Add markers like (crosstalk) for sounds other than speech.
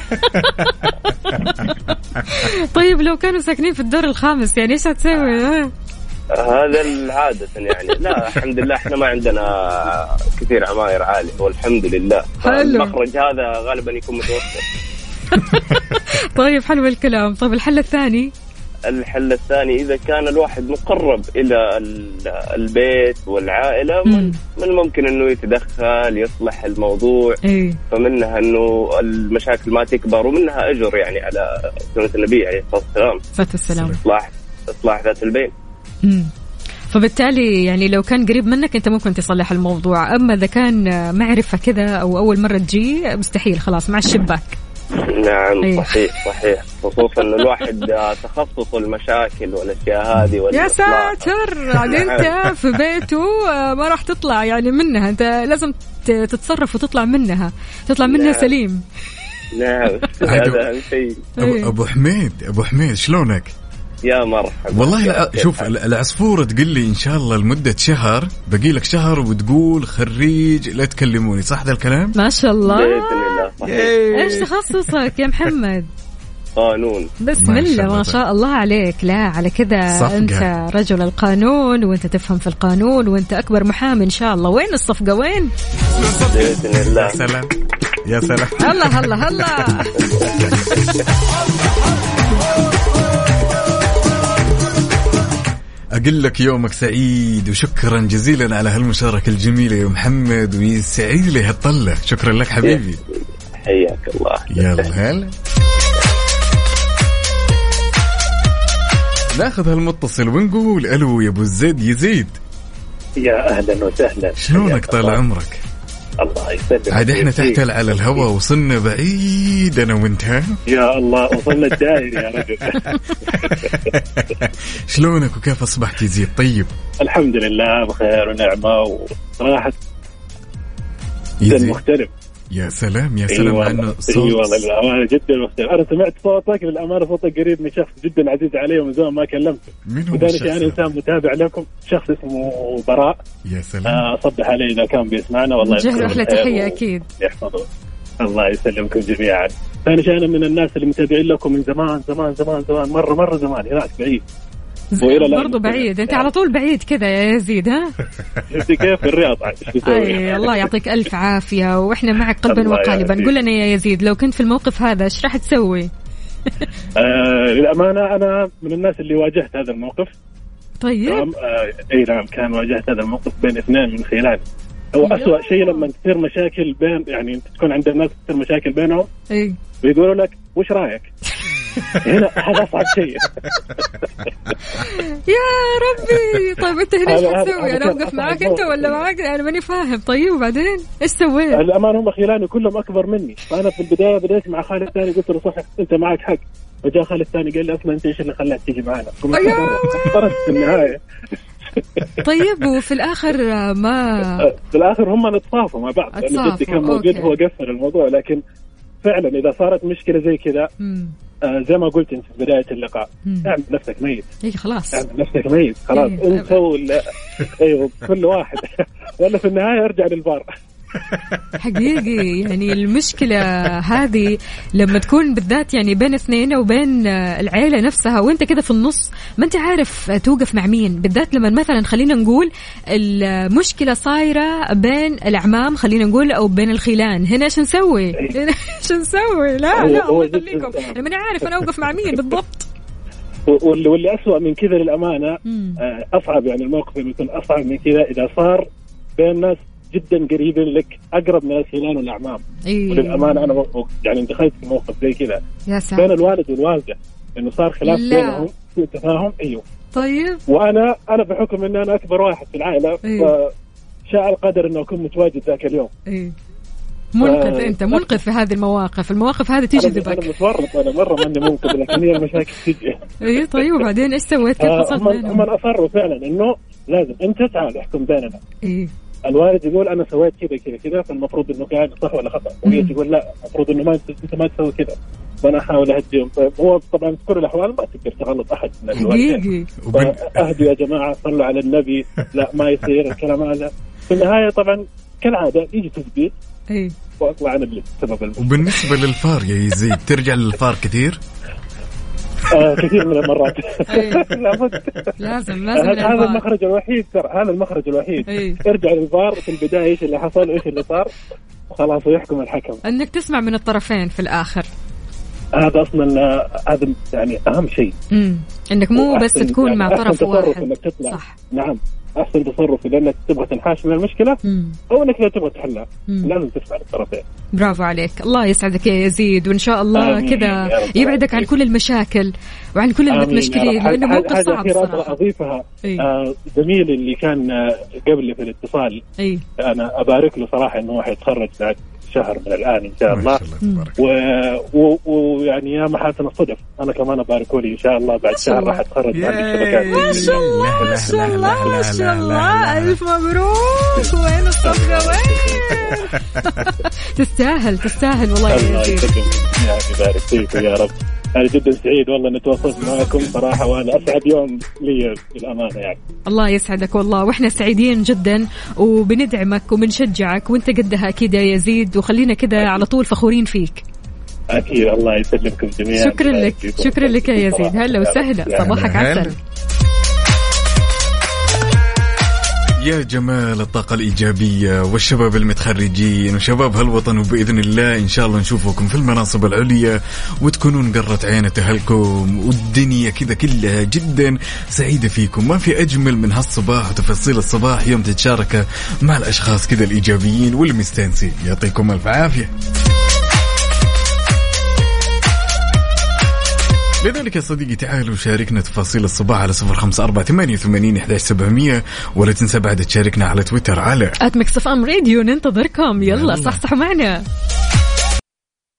(laughs) طيب لو كانوا ساكنين في الدور الخامس يعني إيش هتسوي؟ هذا العادة يعني. لا الحمد لله إحنا ما عندنا كثير عماير عالية والحمد لله. حلو. المخرج هذا غالبا يكون متوسط. (laughs) طيب حلو الكلام. طيب الحل الثاني؟ الحل الثاني إذا كان الواحد مقرب إلى ال- البيت والعائلة مم. من من الممكن إنه يتدخل يصلح الموضوع. إيه فمنها إنه المشاكل ما تكبر ومنها أجر يعني على سنة النبي عليه الصلاة والسلام. صلاة والسلام إصلاح إصلاح ذات البين مم. فبالتالي يعني لو كان قريب منك أنت ممكن تصلح الموضوع. أما إذا كان معرفة كذا أو أول مرة تجي مستحيل خلاص مع الشباك. نعم أيوه. صحيح صحيح خصوصا إنه الواحد آه، تخصص المشاكل والأشياء هذه يا. ساتر أنت (laughs) في بيته آه، ما راح تطلع يعني منها أنت لازم تتصرف وتطلع منها تطلع منها نعم. سليم نعم (laughs) هذا أهم شيء إيه. أبو, ابو حميد أبو حميد شلونك يا مرحبا والله. كيف شوف حالك؟ الع- العصفورة تقول لي إن شاء الله لمدة شهر باقي لك شهر وتقول خريج لا تكلموني صح ذا الكلام؟ ما شاء الله بإذن الله صحيح. إيش تخصصك يا محمد؟ قانون. بسم الله ما شاء الله عليك. لا على كذا صفقة. أنت رجل القانون وأنت تفهم في القانون وأنت أكبر محامي إن شاء الله. وين الصفقة؟ وين؟ بإذن الله. يا سلام. يا سلام. الله الله الله أقول لك يومك سعيد وشكرا جزيلا على هالمشاركة الجميلة يا محمد ويسعد لي هالطلة. شكرا لك حبيبي. حياك الله. يلا هلا. ناخذ هالمتصل ونقول ألو يا أبو الزيد يزيد. يا أهلا وسهلا. شلونك طال. عمرك؟ الله يسلمك عاد إحنا. تحت على الهواء (laughs) وصلنا بعيد أنا وأنت ها؟ يا الله وصلنا الدائري يا رجل. (laughs) شلونك وكيف أصبحت يزيد طيب. الحمد لله بخير ونعمة وصراحة يزيد مختلف. يا سلام يا اي سلام مع والله انه اي صوت والله للامانه جدا مختلف أنا سمعت صوتك للأمانة صوتك قريب من شخص جدا عزيز علي ومن زمان ما كلمته. من هو وذلك الشخص؟ أنا؟ إنسان متابع لكم شخص اسمه براء. يا سلام. آه، صبح عليه إذا كان بيسمعنا والله نوجه له تحيه أكيد. يحفظه. الله يسلمكم جميعا. ثاني شيء أنا من الناس اللي متابعين لكم من زمان زمان زمان زمان مرة مرة زمان. هناك بعيد. برضو بعيد. (laughs) أنت على طول بعيد كذا يا يزيد ها؟ (laughs) شفتي كيف في الرياض؟ أي الله يعطيك ألف عافية. وإحنا معك قلبا وقالبا. قول لنا يا يزيد لو كنت في الموقف هذا إيش راح تسوي؟ (laughs) آه للأمانة أنا من الناس اللي واجهت هذا الموقف. طيب. تمام آه إي نعم كان واجهت هذا الموقف بين اثنين من خلالي هو أسوأ شيء لما تصير مشاكل بين يعني أنت تكون عند الناس تصير مشاكل بينهم إي. ويقولوا لك وش رأيك؟ هنا هذا اصعب شيء. (laughs) يا ربي. طيب أنت هنا إيش حتسوي هذا أنا أوقف معك أنت. ولا معك أنا ماني فاهم. طيب وبعدين؟ إيش سويت؟ الأمان هم خلاني كلهم أكبر مني. فأنا في البداية بديت مع خالد الثاني قلت له صح أنت معك حق. وجاء خالد الثاني قال لي أصلا أنت إيش اللي خلاك تيجي معنا؟ قلت. اخترت في النهاية. (laughs) طيب وفي الآخر ما؟ في الآخر هم نتصافوا مع بعض. اتصافوا، جدي كان موجود. هو قفل الموضوع لكن فعلا إذا صارت مشكلة زي كذا. آه زي ما قلت أنت في بداية اللقاء مم. اعمل نفسك ميت اي خلاص اعمل نفسك ميت خلاص إيه. أنت ولا (laughs) أيوه كل واحد (laughs) ولا في النهاية أرجع للبار حقيقي يعني المشكلة هذه لما تكون بالذات يعني بين اثنين أو بين آه، العيلة نفسها وأنت كذا في النص ما أنت عارف توقف مع مين بالذات لما مثلا خلينا نقول المشكلة صايرة بين الأعمام خلينا نقول أو بين الخيلان هنا إيش نسوي؟ هنا إيش نسوي؟ لا لا الله يخليكم صعب. أنا عارف أنا أوقف مع مين بالضبط واللي واللي اسوء من كذا للأمانة. آه، أصعب يعني الموقف اللي يكون أصعب من كذا إذا صار بين ناس جدا قريبين لك أقرب من الخلان والأعمام. إيه. وللأمانة أنا يعني دخلت في موقف زي كذا. بين الوالد والوالدة إنه صار خلاف لا. بينهم سوء تفاهم أيوه. طيب. وأنا أنا بحكم إني أنا أكبر واحد في العائلة إيه. فشاء القدر إنه أكون متواجد ذاك اليوم. إيه. منقذ آه، أنت منقذ في هذه المواقف. المواقف هذه تجذبك أنا متورط أنا مرة ماني منقذ لكن هي المشاكل تجي. إي طيب. وبعدين إيش سويت؟ كيف آه، فصلت هم بينهم؟ هم اصروا فعلا إنه لازم أنت تعال احكم بيننا. إيه الوالد يقول أنا سويت كذا كذا كذا فالمفروض إنه قاعد صح ولا خطأ. وهي. تقول لا المفروض إنه ما انت ما تسوي كذا. فانا أحاول اهديهم طيب هو طبعا في كل الأحوال ما تقدر تغلط أحد. من الوالدين وبن... اهدوا يا جماعة صلوا على النبي. لا ما يصير الكلام هذا. في النهاية طبعا كالعادة يجي تثبيت. إيه. وأطلع أنا اللي سبب المشكلة. وبالنسبة للفار يا يزيد ترجع للفار كثير؟ آه كثير من المرات. (laughs) أي. (laughs) لابد. لازم لازم هذا. المخرج الوحيد ترى هذا المخرج الوحيد. إيه. ارجع للفار في البداية إيش اللي حصل وايش اللي صار. وخلاص ويحكم الحكم. إنك تسمع من الطرفين في الآخر. هذا أصلا آه، هذا يعني أهم شيء. امم إنك مو بس تكون يعني مع طرف واحد. إنك تطلع. صح. نعم. أحسن تصرف إذا إنك تبغى تنحاش من المشكلة مم. أو إنك إذا تبغى تحلها. مم. لازم تسمع للطرفين. برافو عليك. الله يسعدك يا يزيد. وإن شاء الله كذا يبعدك عن كل المشاكل وعن كل المتمشكلين. لأنه موقف صعب صراحة. أضيفها. إيه. آه، زميلي اللي كان آه، قبلي في الاتصال. إي. أنا أبارك له صراحة إنه هو حيتخرج بعد شهر من الآن إن شاء الله. تبارك و- و- ويعني يا محاسن الصدف أنا كمان اباركوا لي إن شاء الله بعد شهر. راح أتخرج ياي. عندي شبكات. ما شاء الله ما شاء الله ما شاء الله. ألف مبروك. وين الصفقة؟ (laughs) وين؟ تستاهل تستاهل والله الله يبارك فيكم يا رب. أنا جدا سعيد والله إني تواصلت معكم صراحة وأنا أسعد يوم لي بالامانه يعني. الله يسعدك والله وإحنا سعيدين جدا وبندعمك وبنشجعك وأنت قدها أكيد يا يزيد وخلينا كذا على طول فخورين فيك. أكيد الله يسلمكم جميعا. شكرا لك شكرا لك يا يزيد. هلا وسهلا. صباحك. عسل يا جمال الطاقة الإيجابية والشباب المتخرجين وشباب هالوطن وبإذن الله إن شاء الله نشوفكم في المناصب العليا وتكونون قرة عين أهلكم والدنيا كذا كلها جدا سعيدة فيكم. ما في أجمل من هالصباح وتفاصيل الصباح يوم تتشاركه مع الأشخاص كذا الإيجابيين والمستانسين. يعطيكم ألف عافية. لذلك يا صديقي تعالوا شاركنا تفاصيل الصباح على صفر خمسة أربعة ثمانية وثمانين إحداش سبعمية ولا تنسى بعد تشاركنا على تويتر على اف ام راديو ننتظركم يلا يلا. صح صح معنا